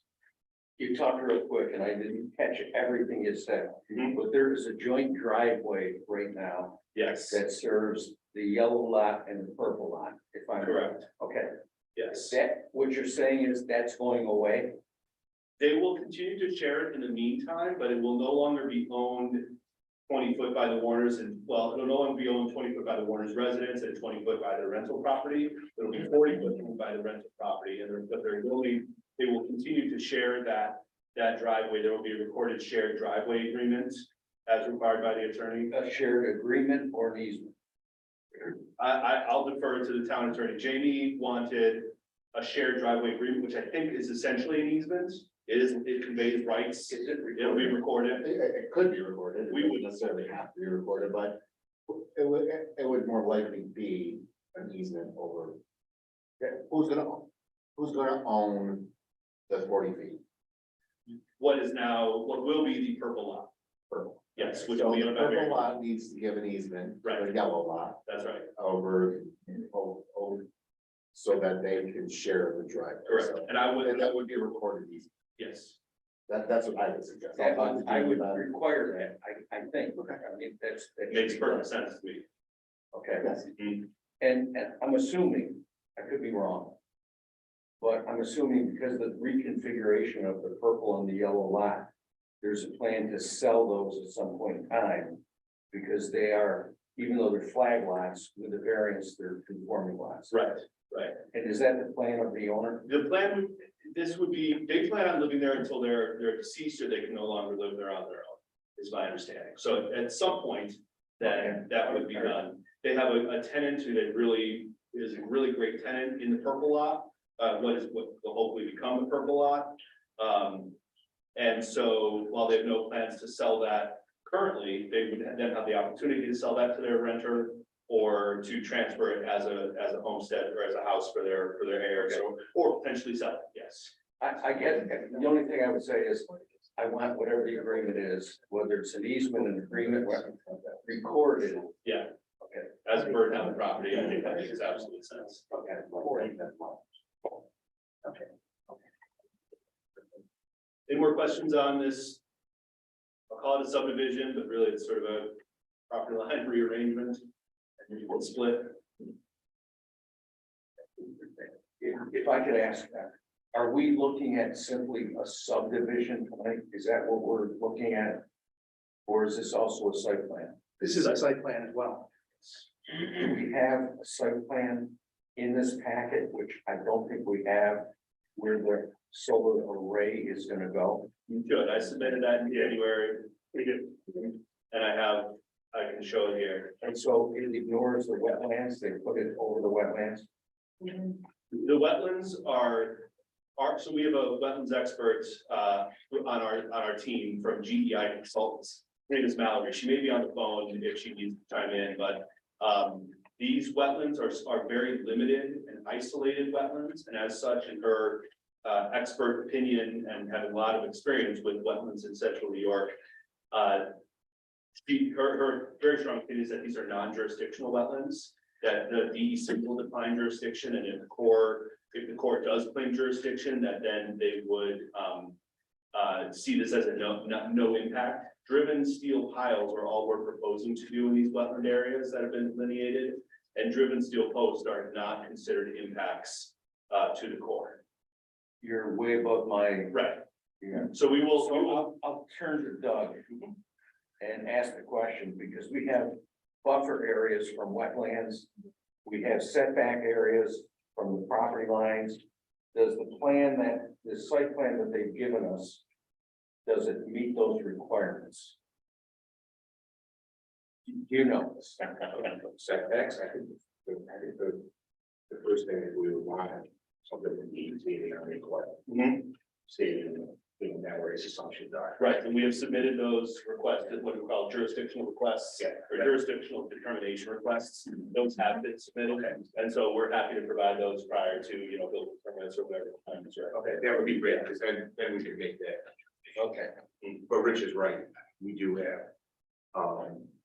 You talked real quick and I didn't catch everything you said, Mhm. but there is a joint driveway right now Yes, that serves the yellow lot and the purple lot, if I'm. correct, Okay, yes. that, what you're saying is that's going away? They will continue to share it in the meantime, but it will no longer be owned twenty foot by the Warners and, well, it'll no longer be owned twenty foot by the Warners residents and twenty foot by the rental property. It'll be forty foot owned by the rental property and there, but there will be, they will continue to share that, that driveway. There will be a recorded shared driveway agreement as required by the attorney. A shared agreement or an easement? I, I, I'll defer to the town attorney. Jamie wanted a shared driveway agreement, which I think is essentially an easement. It is, it conveys rights. Is it It'll be recorded. recorded? It, it- it could be recorded. It We wouldn't necessarily have to be recorded, but it would, it- it would more likely be an easement over. Yeah, who's gonna, own- who's gonna own the forty feet? what is now, what will be the purple lot. purple? Yes, So which the will be owned by purple Mary. lot needs to give an easement. to The Right. yellow lot That's right. over, o- o- so that they can share the driveway. Correct. So And I That would, that would be recorded easement. yes, That, that's what I would suggest. That would- uh, I would require that, I, I think, I mean, that's. that makes should be done. perfect sense to me. Okay. Yes. And, and I'm assuming, I could be wrong. But I'm assuming because of the reconfiguration of the purple and the yellow lot, there's a plan to sell those at some point in time. Because they are, even though they're flag lots, with the variance, they're conforming lots. Right. And is that the plan of the owner? The plan, would this would be, they plan on living there until they're, they're deceased or they can no longer live there on their own, is my understanding. So at some point, then that would be done. They have a, a tenant who they really, is a really great tenant in the purple lot, uh, what is, what will hopefully become the purple lot. Um, and so while they have no plans to sell that currently, they would then have the opportunity to sell that to their renter or to transfer it as a, as a homestead or as a house for their, for their heirs or, or potentially sell it, yes. I, I get, it. the only thing I would say is, I want whatever the agreement is, whether it's an easement, an agreement, recorded. Yeah. Okay. As per town property, I think that makes absolute sense. Okay. Any more questions on this? I'll call it a subdivision, but really it's sort of a property line rearrangement. And you will split. If, if I could ask that, are we looking at simply a subdivision plan? Is that what we're looking at? Or is this also a site plan? This is a site plan as well. Do we have a site plan in this packet, which I don't think we have, where the solar array is gonna go? You could, I submitted that in January. We did. And I have, I can show it here. And so it ignores the wetlands, they put it over the wetlands. The wetlands are, are, so we have a wetlands expert, uh, on our, on our team from GEI Consultants. Her name is Mallory. She may be on the phone if she needs to chime in, but, um, these wetlands are, are very limited and isolated wetlands. And as such, in her, uh, expert opinion and having a lot of experience with wetlands in central New York, uh, she, her, her very strong opinion is that these are non-jurisdictional wetlands that the DEC will define jurisdiction, and if the core, if the court does claim jurisdiction, that then they would, um, uh, see this as a no, no, no impact. Driven steel piles are all we're proposing to do in these wetland areas that have been delineated, and driven steel posts are not considered impacts, uh, to the core. You're way above my, Right, yeah. so we will, we So will, I'll, I'll turn to Doug and ask the question, because we have buffer areas from wetlands. We have setback areas from the property lines. Does the plan that, the site plan that they've given us, does it meet those requirements? You know. this. setbacks, I think, the, I think the, the first thing that we would want, something that needs to be on record, Mhm, stating, you know, that where his assumptions are. right, and we have submitted those requests, what we call jurisdictional requests. Yeah. or jurisdictional determination requests, those have been submitted, and so we're happy to provide those prior to, you know, building permits or whatever. requirements are. Okay, that would be great, because then, then we can make that, Mm, Okay, but Rich is right, we do have, um,